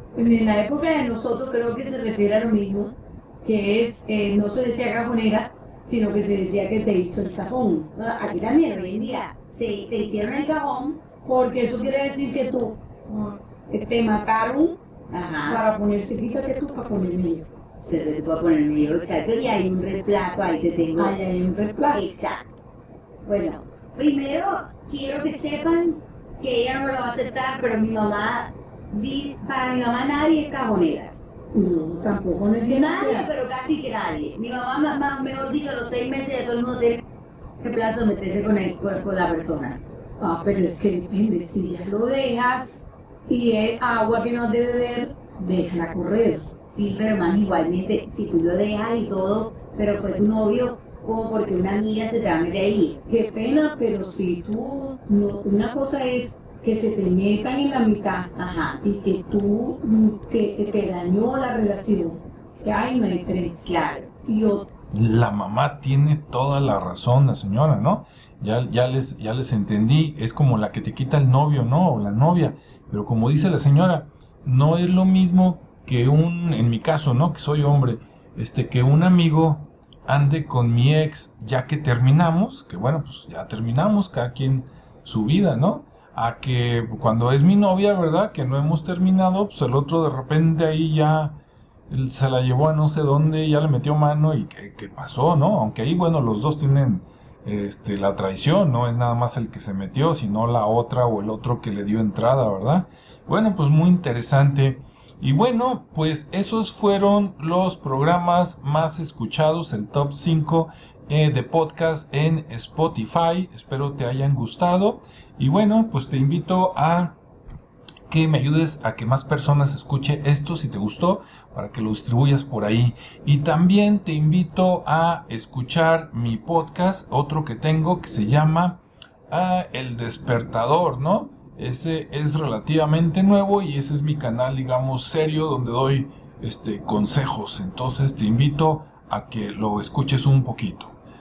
En la época de nosotros creo que se refiere a lo mismo, que es, eh, no se decía cajonera, sino que se decía que te hizo el cajón. Aquí también hoy en día se te hicieron el cajón Porque eso quiere decir que tú eh, te mataron Ajá. para ponerse, quítate tú para ponerme yo. Se te puede poner medio exacto y hay un reemplazo, ahí te tengo. Ahí hay un reemplazo. Exacto. Bueno, primero quiero que sepan que ella no lo va a aceptar, pero mi mamá, para mi mamá nadie es cajonera. No, tampoco no es que Nadie, sea. pero casi que nadie. Mi mamá, ma- ma- mejor dicho, a los seis meses ya todo el mundo tiene que plazo meterse con, el, con, con la persona. Ah, pero es que depende, si ya lo dejas y es agua que no has de beber, déjala correr. Sí, pero más igualmente, si tú lo dejas y todo, pero fue tu novio, como porque una amiga se te va a meter ahí. Qué pena, pero si tú, no, una cosa es que se te metan en la mitad Ajá. y que tú, que, que te dañó la relación, que hay una diferencia. Claro. Y otra, La mamá tiene toda la razón, la señora, ¿no? Ya, ya, les, ya les entendí, es como la que te quita el novio, ¿no? O la novia. Pero como dice la señora, no es lo mismo que un, en mi caso, ¿no? Que soy hombre, este, que un amigo ande con mi ex ya que terminamos, que bueno, pues ya terminamos, cada quien su vida, ¿no? A que cuando es mi novia, ¿verdad? Que no hemos terminado, pues el otro de repente ahí ya se la llevó a no sé dónde, ya le metió mano y qué pasó, ¿no? Aunque ahí, bueno, los dos tienen este, la traición, no es nada más el que se metió, sino la otra o el otro que le dio entrada, ¿verdad? Bueno, pues muy interesante. Y bueno, pues esos fueron los programas más escuchados, el top 5 eh, de podcast en Spotify. Espero te hayan gustado. Y bueno, pues te invito a que me ayudes a que más personas escuche esto si te gustó para que lo distribuyas por ahí y también te invito a escuchar mi podcast otro que tengo que se llama ah, El despertador no ese es relativamente nuevo y ese es mi canal digamos serio donde doy este consejos. Entonces te invito a que lo escuches un poquito.